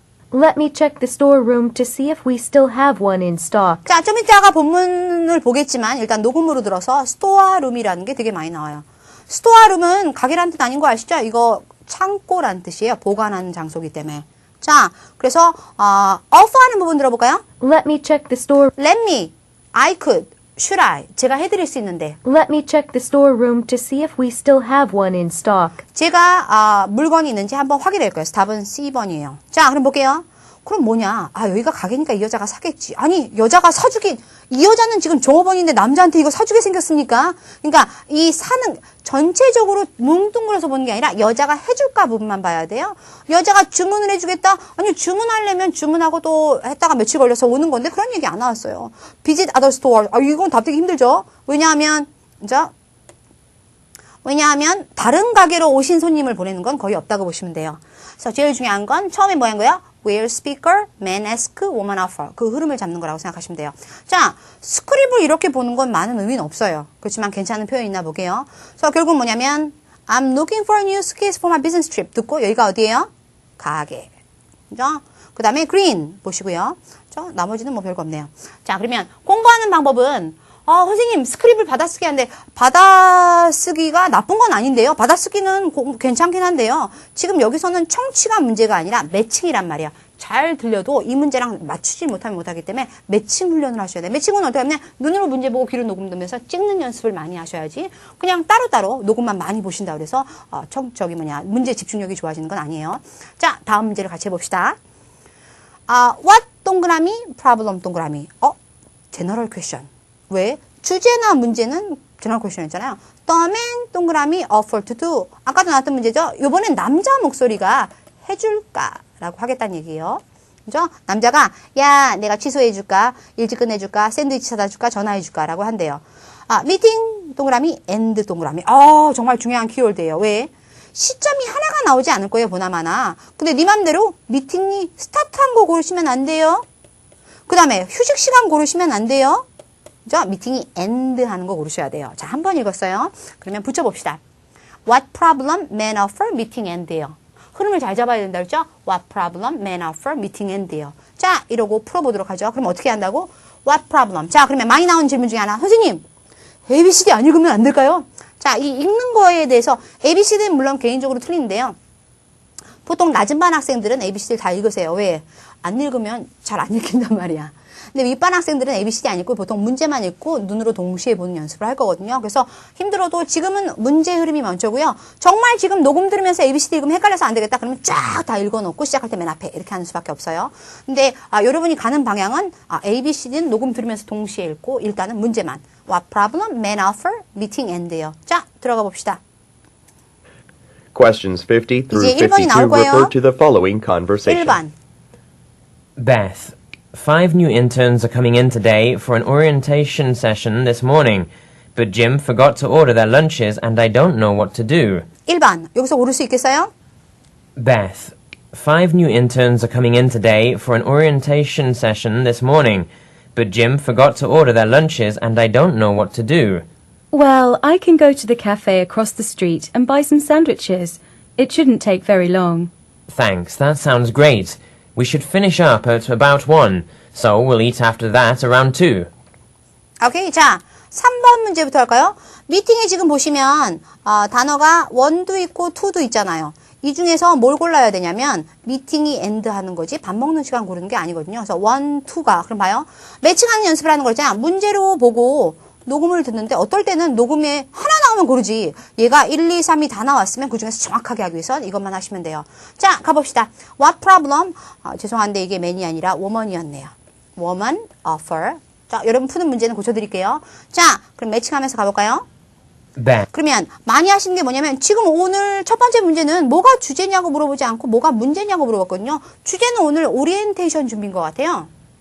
Let me check the storeroom to see if we still have one in stock. 자, 좀 이따가 본문을 보겠지만 일단 녹음으로 들어서 스토어룸이라는 게 되게 많이 나와요. 스토어룸은 가게란 뜻 아닌 거 아시죠? 이거 창고란 뜻이에요. 보관하는 장소기 때문에. 자, 그래서 어, offer하는 부분 들어볼까요? Let me check the store. Let me, I could, should I? 제가 해드릴 수 있는데 Let me check the storeroom to see if we still have one in stock. 제가 아, 물건이 있는지 한번 확인할 거예요. 답은 C번이에요. 자, 그럼 볼게요. 그럼 뭐냐? 아, 여기가 가게니까 이 여자가 사겠지. 아니, 여자가 사주긴, 이 여자는 지금 종업원인데 남자한테 이거 사주게 생겼습니까? 그러니까 이 사는, 전체적으로 뭉뚱그려서 보는 게 아니라 여자가 해줄까 부분만 봐야 돼요. 여자가 주문을 해주겠다? 아니, 주문하려면 주문하고 또 했다가 며칠 걸려서 오는 건데 그런 얘기 안 나왔어요. visit other store. 아, 이건 답되기 힘들죠? 왜냐하면, 자, 왜냐하면 다른 가게로 오신 손님을 보내는 건 거의 없다고 보시면 돼요. 그래서 제일 중요한 건 처음에 뭐한 거야? Where speaker, man ask, woman offer. 그 흐름을 잡는 거라고 생각하시면 돼요. 자, 스크립을 이렇게 보는 건 많은 의미는 없어요. 그렇지만 괜찮은 표현 있나 보게요. 그래서 결국 뭐냐면 I'm looking for a new suitcase for my business trip. 듣고 여기가 어디예요? 가게. 그죠? 그 다음에 green 보시고요. 저 나머지는 뭐 별거 없네요. 자, 그러면 공부하는 방법은 아, 선생님, 스크립을 받아쓰기 하는데, 받아쓰기가 나쁜 건 아닌데요. 받아쓰기는 고- 괜찮긴 한데요. 지금 여기서는 청취가 문제가 아니라 매칭이란 말이야. 잘 들려도 이 문제랑 맞추지 못하면 못하기 때문에 매칭 훈련을 하셔야 돼. 매칭은 어떻게 하면 눈으로 문제 보고 귀로 녹음 듣면서 찍는 연습을 많이 하셔야지. 그냥 따로따로 녹음만 많이 보신다 그래서, 어, 청, 저기 뭐냐, 문제 집중력이 좋아지는 건 아니에요. 자, 다음 문제를 같이 해봅시다. 아, what 동그라미, problem 동그라미. 어? 제너럴 퀘션. 왜? 주제나 문제는 제너럴 퀘션이었잖아요. The man 동그라미 offer to do. 아까도 나왔던 문제죠. 요번엔 남자 목소리가 해줄까라고 하겠다는 얘기예요. 그죠? 남자가 야 내가 취소해줄까 일찍 끝내줄까 샌드위치 사다 줄까 전화해줄까 라고 한대요. 아 미팅 동그라미 end 동그라미. 어 정말 중요한 키워드예요. 왜? 시점이 하나가 나오지 않을 거예요 보나마나. 근데 네 맘대로 미팅이 스타트한 거 고르시면 안 돼요. 그 다음에 휴식 시간 고르시면 안 돼요. 그죠? 미팅이 end 하는 거 고르셔야 돼요. 자, 한 번 읽었어요. 그러면 붙여봅시다. What problem man offer meeting end예요. 흐름을 잘 잡아야 된다 그랬죠? What problem man offer meeting end예요. 자, 이러고 풀어보도록 하죠. 그럼 어떻게 한다고? What problem. 자, 그러면 많이 나오는 질문 중에 하나. 선생님, ABCD 안 읽으면 안 될까요? 자, 이 읽는 거에 대해서 ABCD는 물론 개인적으로 틀린데요. 보통 낮은 반 학생들은 ABCD를 다 읽으세요. 왜? 안 읽으면 잘 안 읽힌단 말이야. 근데 윗반 학생들은 ABCD 안 읽고 보통 문제만 읽고 눈으로 동시에 보는 연습을 할 거거든요. 그래서 힘들어도 지금은 문제 흐름이 먼저고요. 정말 지금 녹음 들으면서 ABCD 읽으면 헷갈려서 안 되겠다. 그러면 쫙 다 읽어놓고 시작할 때 맨 앞에 이렇게 하는 수밖에 없어요. 근데 아, 여러분이 가는 방향은 아, ABCD는 녹음 들으면서 동시에 읽고 일단은 문제만. What problem, man offer, meeting end예요. 자, 들어가 봅시다. Questions 50 through 이제 1번이 52 나올 거예요. refer to the following conversation. 1번. Beth, Five new interns are coming in today for an orientation session this morning. But Jim forgot to order their lunches and I don't know what to do. 1번. 여기서 오를 수 있겠어요? Beth, five new interns are coming in today for an orientation session this morning. But Jim forgot to order their lunches and I don't know what to do. Well, I can go to the cafe across the street and buy some sandwiches. It shouldn't take very long. Thanks, that sounds great. We should finish up at about one, so we'll eat after that around two. 오케이. 자, 3번 문제부터 할까요? 미팅에 지금 보시면 어, 단어가 원도 있고 투도 있잖아요. 이 중에서 뭘 골라야 되냐면 미팅이 엔드 하는 거지 밥 먹는 시간 고르는 게 아니거든요. 그래서 원, 투가 그럼 봐요. 매칭하는 연습을 하는 거잖아. 문제로 보고 녹음을 듣는데 어떨 때는 녹음에 하나 나오면 고르지. 얘가 1, 2, 3이 다 나왔으면 그중에서 정확하게 하기 위해서 이것만 하시면 돼요. 자, 가봅시다. What problem? 아, 죄송한데 이게 man이 아니라 woman이었네요. woman offer. 자, 여러분 푸는 문제는 고쳐드릴게요. 자, 그럼 매칭하면서 가볼까요? Beth. 그러면 많이 하시는 게 뭐냐면 지금 오늘 첫 번째 문제는 뭐가 주제냐고 물어보지 않고 뭐가 문제냐고 물어봤거든요. 주제는 오늘 오리엔테이션 준비인 것 같아요.